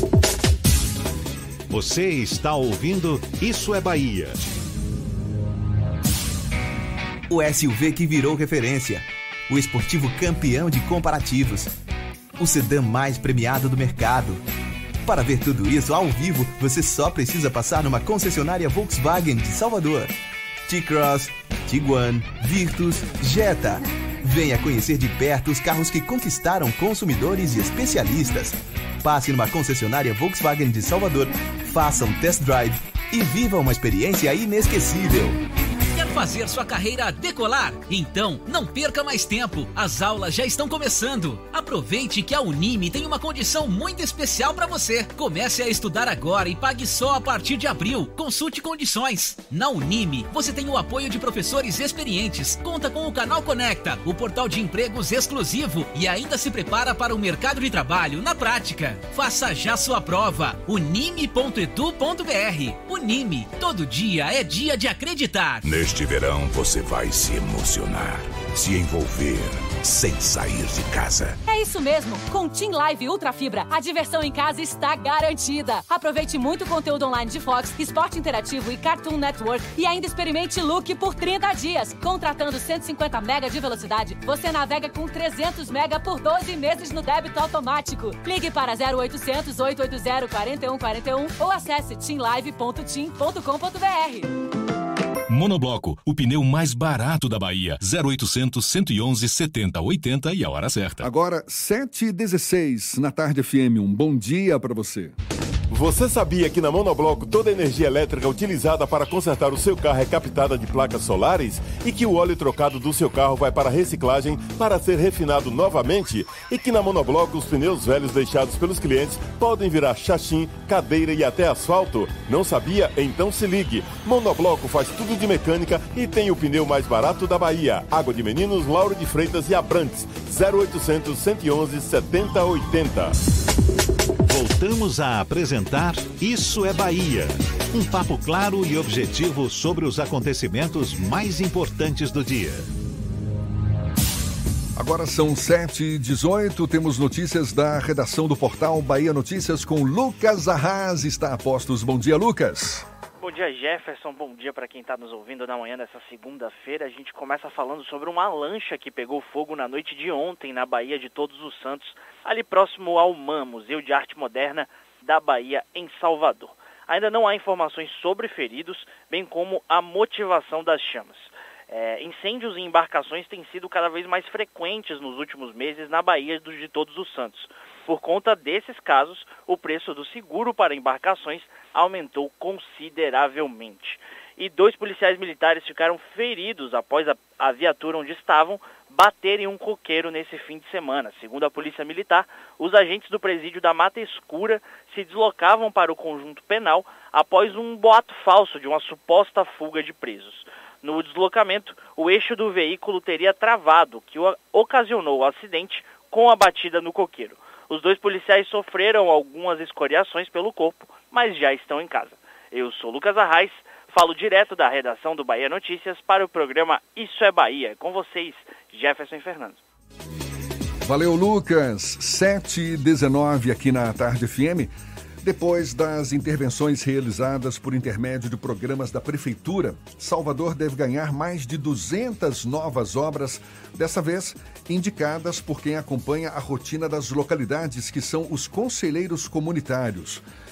Você está ouvindo Isso é Bahia. O SUV que virou referência. O esportivo campeão de comparativos o sedã mais premiado do mercado. Para ver tudo isso ao vivo, você só precisa passar numa concessionária Volkswagen de Salvador. T-Cross, Tiguan, Virtus, Jetta. Venha conhecer de perto os carros que conquistaram consumidores e especialistas. Passe numa concessionária Volkswagen de Salvador, faça um test drive e viva uma experiência inesquecível. Fazer sua carreira decolar? Então, não perca mais tempo. As aulas já estão começando. Aproveite que a Unime tem uma condição muito especial para você. Comece a estudar agora e pague só a partir de abril. Consulte condições. Na Unime, você tem o apoio de professores experientes, conta com o Canal Conecta, o portal de empregos exclusivo e ainda se prepara para o mercado de trabalho na prática. Faça já sua prova. unime.edu.br. Unime, todo dia é dia de acreditar. Neste verão você vai se emocionar, se envolver, sem sair de casa. É isso mesmo. Com Team Live Ultra Fibra, a diversão em casa está garantida. Aproveite muito conteúdo online de Fox, Esporte Interativo e Cartoon Network e ainda experimente Look por 30 dias. Contratando 150 mega de velocidade, você navega com 300 mega por 12 meses no débito automático. Ligue para 0800 880 4141 ou acesse teamlive.team.com.br. Monobloco, o pneu mais barato da Bahia. 0800 111 70 80 e a hora certa. Agora, 7h16 na tarde FM. Um bom dia para você. Você sabia que na Monobloco toda a energia elétrica utilizada para consertar o seu carro é captada de placas solares? E que o óleo trocado do seu carro vai para reciclagem para ser refinado novamente? E que na Monobloco os pneus velhos deixados pelos clientes podem virar chachim, cadeira e até asfalto? Não sabia? Então se ligue. Monobloco faz tudo de mecânica e tem o pneu mais barato da Bahia. Água de Meninos, Lauro de Freitas e Abrantes. 0800 111 7080. Voltamos a apresentar Isso é Bahia. Um papo claro e objetivo sobre os acontecimentos mais importantes do dia. Agora são 7h18, temos notícias da redação do portal Bahia Notícias com Lucas Arras. Está a postos. Bom dia, Lucas. Bom dia, Jefferson. Bom dia para quem está nos ouvindo na manhã dessa segunda-feira. A gente começa falando sobre uma lancha que pegou fogo na noite de ontem na Bahia de Todos os Santos, ali próximo ao MAM, Museu de Arte Moderna da Bahia, em Salvador. Ainda não há informações sobre feridos, bem como a motivação das chamas. É, incêndios em embarcações têm sido cada vez mais frequentes nos últimos meses na Bahia de Todos os Santos. Por conta desses casos, o preço do seguro para embarcações aumentou consideravelmente. E dois policiais militares ficaram feridos após a, a viatura onde estavam bater em um coqueiro nesse fim de semana. Segundo a Polícia Militar, os agentes do presídio da Mata Escura se deslocavam para o conjunto penal após um boato falso de uma suposta fuga de presos. No deslocamento, o eixo do veículo teria travado, que ocasionou o acidente com a batida no coqueiro. Os dois policiais sofreram algumas escoriações pelo corpo, mas já estão em casa. Eu sou Lucas Arraes, falo direto da redação do Bahia Notícias para o programa Isso é Bahia. Com vocês, Jefferson Fernando. Valeu, Lucas. 7h19 aqui na Tarde FM. Depois das intervenções realizadas por intermédio de programas da Prefeitura, Salvador deve ganhar mais de 200 novas obras, dessa vez indicadas por quem acompanha a rotina das localidades, que são os conselheiros comunitários.